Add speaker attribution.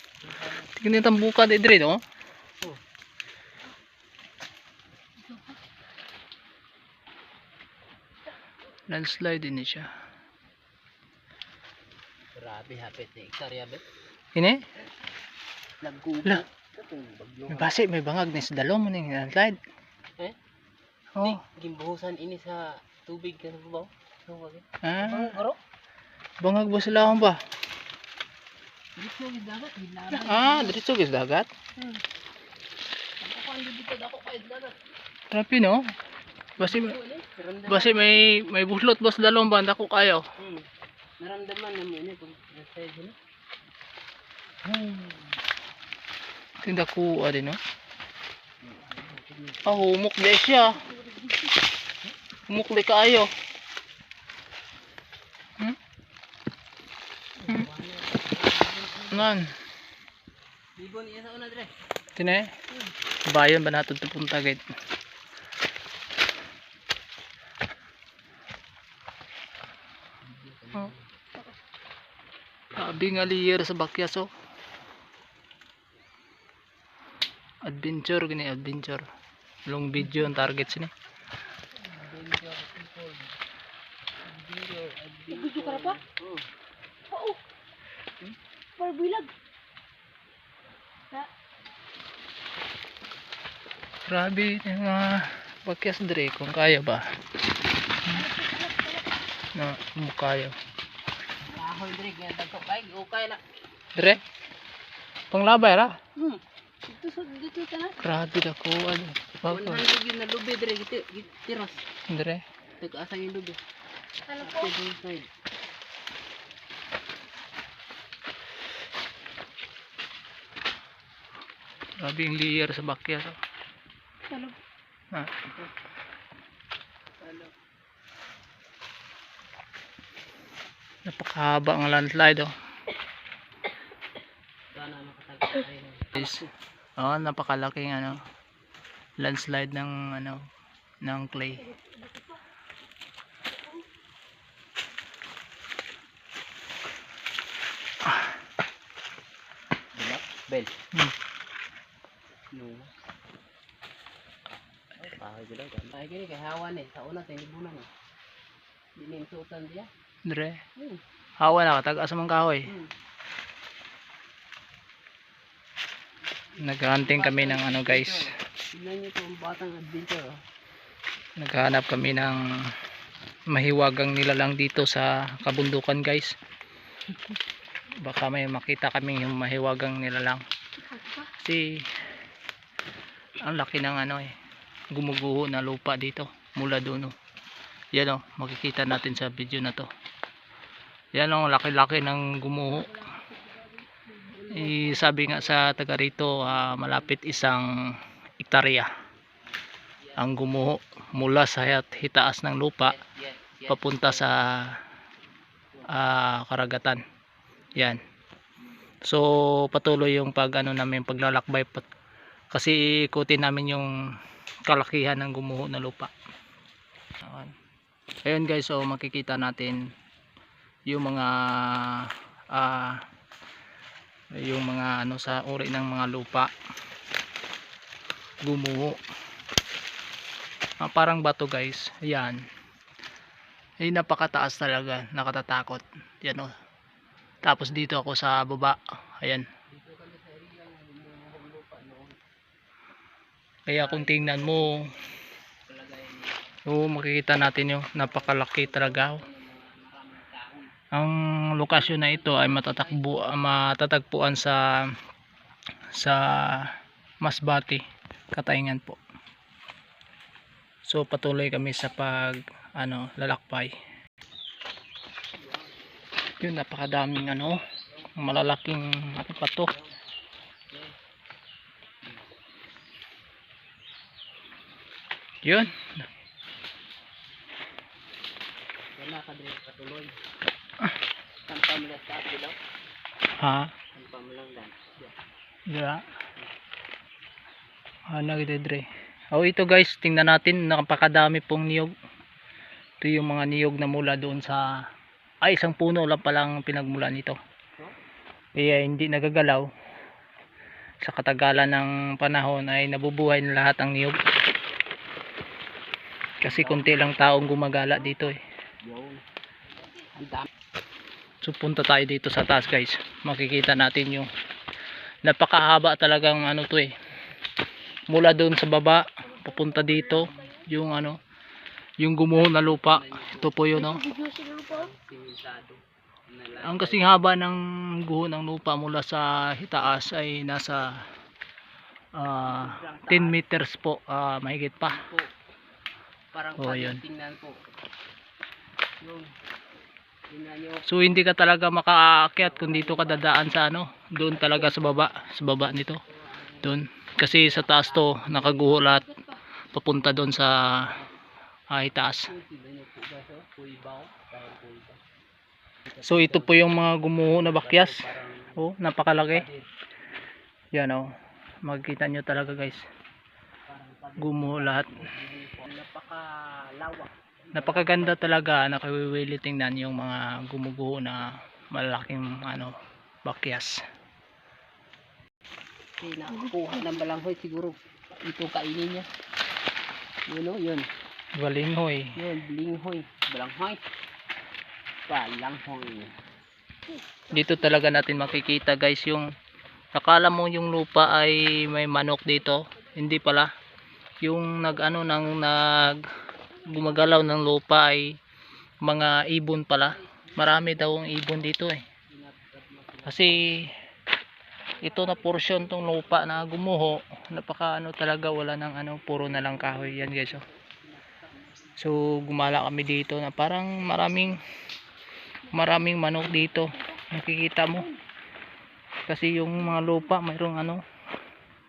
Speaker 1: Ganitang bukad eh dire no?
Speaker 2: Oh.
Speaker 1: Landslide eh siya.
Speaker 2: Grabe hapit ni Iktarya bet.
Speaker 1: Ini?
Speaker 2: Nagkubo.
Speaker 1: La.
Speaker 2: Katong bagyo.
Speaker 1: May basi, may bangag ni sa dalom mo ning landslide.
Speaker 2: Eh?
Speaker 1: Oh.
Speaker 2: Gimbuhusan ini sa tubig kan ba? Ano ba?
Speaker 1: Ah,
Speaker 2: Garo.
Speaker 1: bangag ba sila akong ba?
Speaker 2: Dito yung dagat.
Speaker 1: Ah, diretso gis dagat.
Speaker 2: Hmm. Ako pa dito dako kay dagat.
Speaker 1: Grabe no? Basi
Speaker 2: Naramdaman.
Speaker 1: basi may may buslot ba sa dalom ba ko kayo.
Speaker 2: Hmm. Naramdaman na mo ini pag nasa yun.
Speaker 1: Tinda ko din no? Ah, humok siya. Humok di kaayo. Hmm? Hmm? Ngan.
Speaker 2: Libon iya sa una dire.
Speaker 1: Tine. Bayon ba nato ito punta gate? Oh. Sabi nga liyer sa bakyas oh. Adventure gini adventure. Long video ang target sini. Grabe yung mga bakyas dire kung kaya ba. Na mo kaya.
Speaker 2: Kahoy dire kaya dagko kay okay na.
Speaker 1: Dire. Panglabay ra.
Speaker 2: Hmm.
Speaker 3: Dito sa dito ka na.
Speaker 1: Grabe dako ano. Bago.
Speaker 2: 100 yun na lubi dire giti tiras.
Speaker 1: Dire.
Speaker 2: Tag-asa yung lubi.
Speaker 3: Ano po?
Speaker 1: Grabe yung layer sa bakyas. oh.
Speaker 3: Ano?
Speaker 1: Ha.
Speaker 2: Ano?
Speaker 1: Napakahaba ang landslide oh. Is, oh, napakalaking ano landslide ng ano ng clay.
Speaker 2: Diba? Bel.
Speaker 1: Hmm.
Speaker 2: No. Gila kan. Pahay gini kay hawan eh. Sa una tayo libunan eh. Dininsutan dia.
Speaker 1: Dire.
Speaker 2: Hmm.
Speaker 1: Hawa na katag asa man kahoy.
Speaker 2: Hmm.
Speaker 1: Naghahunting kami ng ano guys.
Speaker 2: Tingnan niyo itong batang adventure. Oh.
Speaker 1: Naghahanap kami ng mahiwagang nilalang dito sa kabundukan guys. Baka may makita kami yung mahiwagang nilalang. Kasi ang laki ng ano eh gumuguho na lupa dito mula doon oh. Yan oh, makikita natin sa video na to. Yan oh, laki-laki ng gumuho. Eh, sabi nga sa taga rito ah, malapit isang ektarya ang gumuho mula sa hit- hitaas ng lupa papunta sa ah, karagatan. Yan. So patuloy yung pag ano namin paglalakbay kasi ikutin namin yung kalakihan ng gumuho na lupa. Ayun guys, so makikita natin yung mga ah yung mga ano sa uri ng mga lupa. Gumuho. Ah, parang bato guys. Ayan. Ay napakataas talaga. Nakatatakot. Yan o tapos dito ako sa baba. Ayan kaya kung tingnan mo o makikita natin yung napakalaki talaga oh. ang lokasyon na ito ay matatakbo matatagpuan sa sa Masbati Katayngan po. So patuloy kami sa pag ano lalakbay. Yun napakadaming ano malalaking ano pa to yun.
Speaker 2: Wala ka din patuloy. Sampa mo lang sa daw.
Speaker 1: ha?
Speaker 2: Sampa mo lang dan.
Speaker 1: yeah ano kita dre oh ito guys tingnan natin. Napakadami pong niyog. Ito yung mga niyog na mula doon sa ay isang puno lang palang pinagmula nito. Kaya hindi nagagalaw. Sa katagalan ng panahon ay nabubuhay na lahat ang niyog kasi konti lang taong gumagala dito eh. So punta tayo dito sa taas guys. Makikita natin yung napakahaba talagang ano to eh. Mula doon sa baba papunta dito yung ano yung gumuho na lupa. Ito po yun.
Speaker 2: Na
Speaker 1: Ang kasing haba ng guho ng lupa mula sa itaas ay nasa ah, 10 meters po ah, mahigit pa.
Speaker 2: Parang
Speaker 1: Oh, yun.
Speaker 2: tingnan po. Yung.
Speaker 1: So hindi ka talaga makaakyat kung dito ka dadaan sa ano, doon talaga sa baba, sa baba nito. Doon. Kasi sa taas to nakaguho lahat papunta doon sa ay taas.
Speaker 2: So?
Speaker 1: Ito po yung mga gumuho na bakyas. Oh, napakalaki. Yan oh. Makikita nyo talaga guys. Gumuho lahat.
Speaker 2: napakalawak.
Speaker 1: Napakaganda talaga nakawiwili tingnan yung mga gumuguho na malaking ano bakyas.
Speaker 2: Kasi nakakuha ng balanghoy siguro. Ito kainin niya. Yun o, yun.
Speaker 1: Balinghoy.
Speaker 2: Yun, balinghoy. Balanghoy. Balanghoy.
Speaker 1: dito talaga natin makikita guys yung akala mo yung lupa ay may manok dito hindi pala yung nag ano nang nag gumagalaw ng lupa ay mga ibon pala. Marami daw ang ibon dito eh. Kasi ito na portion tong lupa na gumuho napaka ano talaga wala nang ano puro na lang kahoy. Yan guys oh. so gumala kami dito na parang maraming maraming manok dito. Nakikita mo. Kasi yung mga lupa mayroong ano